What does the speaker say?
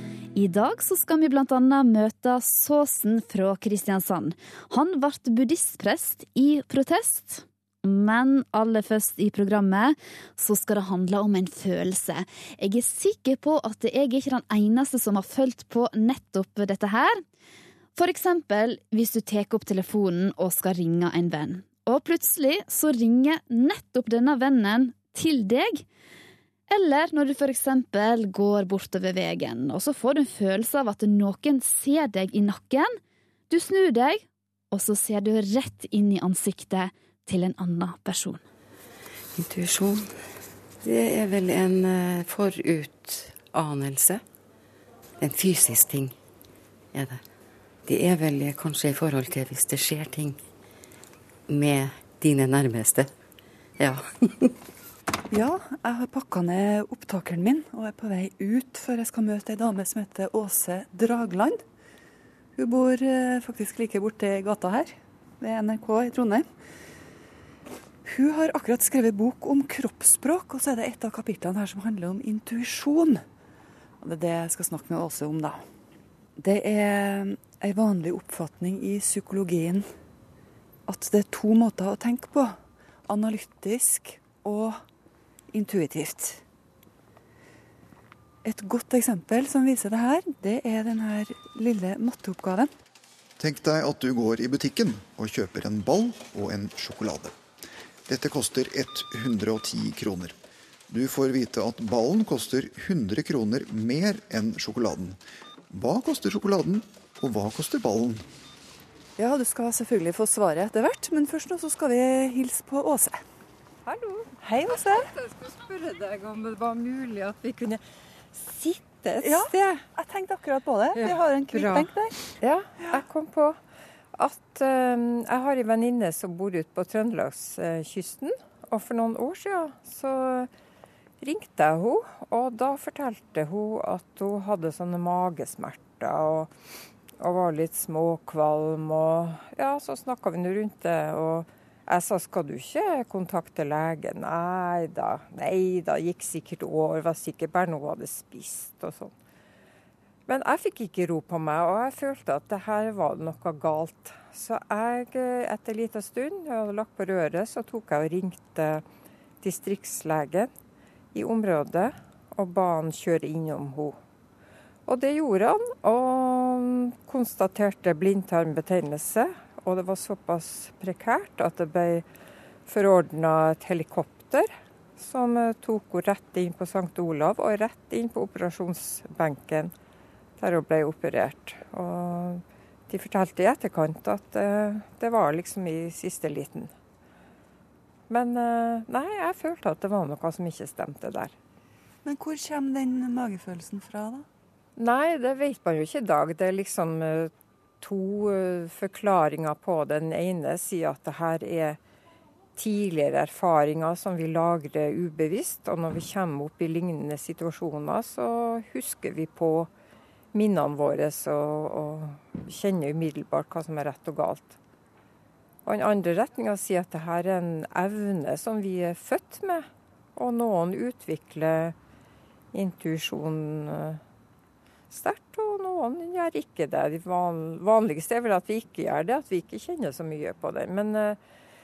I dag så skal vi annet møte Såsen fra Kristiansand. Han ble buddhistprest i protest. Men aller først i programmet så skal det handle om en følelse. Jeg er sikker på at jeg er ikke den eneste som har følt på nettopp dette her. For eksempel hvis du tar opp telefonen og skal ringe en venn. Og plutselig så ringer nettopp denne vennen til deg. Eller når du eksempel går bortover veien, og så får du en følelse av at noen ser deg i nakken. Du snur deg, og så ser du rett inn i ansiktet til en annen person. Intuisjon, det er vel en eh, forutanelse. En fysisk ting er det. Det er vel kanskje i forhold til hvis det skjer ting med dine nærmeste. Ja. Ja, jeg har pakka ned opptakeren min og er på vei ut, før jeg skal møte ei dame som heter Åse Dragland. Hun bor eh, faktisk like borti gata her, ved NRK i Trondheim. Hun har akkurat skrevet bok om kroppsspråk, og så er det et av kapitlene her som handler om intuisjon. Og Det er det jeg skal snakke med Åse om, da. Det er ei vanlig oppfatning i psykologien at det er to måter å tenke på. Analytisk og intuitivt. Et godt eksempel som viser det her, det er denne lille matteoppgaven. Tenk deg at du går i butikken og kjøper en ball og en sjokolade. Dette koster 110 kroner. Du får vite at ballen koster 100 kroner mer enn sjokoladen. Hva koster sjokoladen, og hva koster ballen? Ja, du skal selvfølgelig få svaret etter hvert, men først nå så skal vi hilse på Åse. Hallo. Hei, Åse. Jeg skulle spørre deg om det var mulig at vi kunne sitte et Ja. sted. Jeg tenkte akkurat på det. Vi har en hvit bra. benk der. Ja, jeg kom på at eh, jeg har en venninne som bor ute på Trøndelagskysten. Og for noen år siden så ringte jeg henne, og da fortalte hun at hun hadde sånne magesmerter og, og var litt småkvalm. Og ja, så snakka vi nå rundt det. og jeg sa skal du ikke kontakte legen? Nei da, nei da, gikk sikkert år, var sikkert bare noe hun hadde spist og sånn. Men jeg fikk ikke ro på meg, og jeg følte at det her var noe galt. Så jeg, etter en liten stund, jeg hadde lagt på røret, så tok jeg og ringte distriktslegen i området og ba han kjøre innom henne. Og det gjorde han, og konstaterte blindtarmbetennelse. Og det var såpass prekært at det ble forordna et helikopter som eh, tok henne rett inn på St. Olav og rett inn på operasjonsbenken der hun ble operert. Og de fortalte i etterkant at eh, det var liksom i siste liten. Men eh, nei, jeg følte at det var noe som ikke stemte der. Men hvor kommer den magefølelsen fra, da? Nei, det vet man jo ikke i dag. Det er liksom to eh, forklaringer på. Den ene sier at det her er tidligere erfaringer som vi lagrer ubevisst. Og når vi kommer opp i lignende situasjoner, så husker vi på minnene våre og, og kjenner umiddelbart hva som er rett og galt. Og den andre retninga sier at det her er en evne som vi er født med. Og noen utvikler intuisjon eh, sterkt, og noen gjør ikke det. Det vanligste er vel at vi ikke gjør det, at vi ikke kjenner så mye på det. Men eh,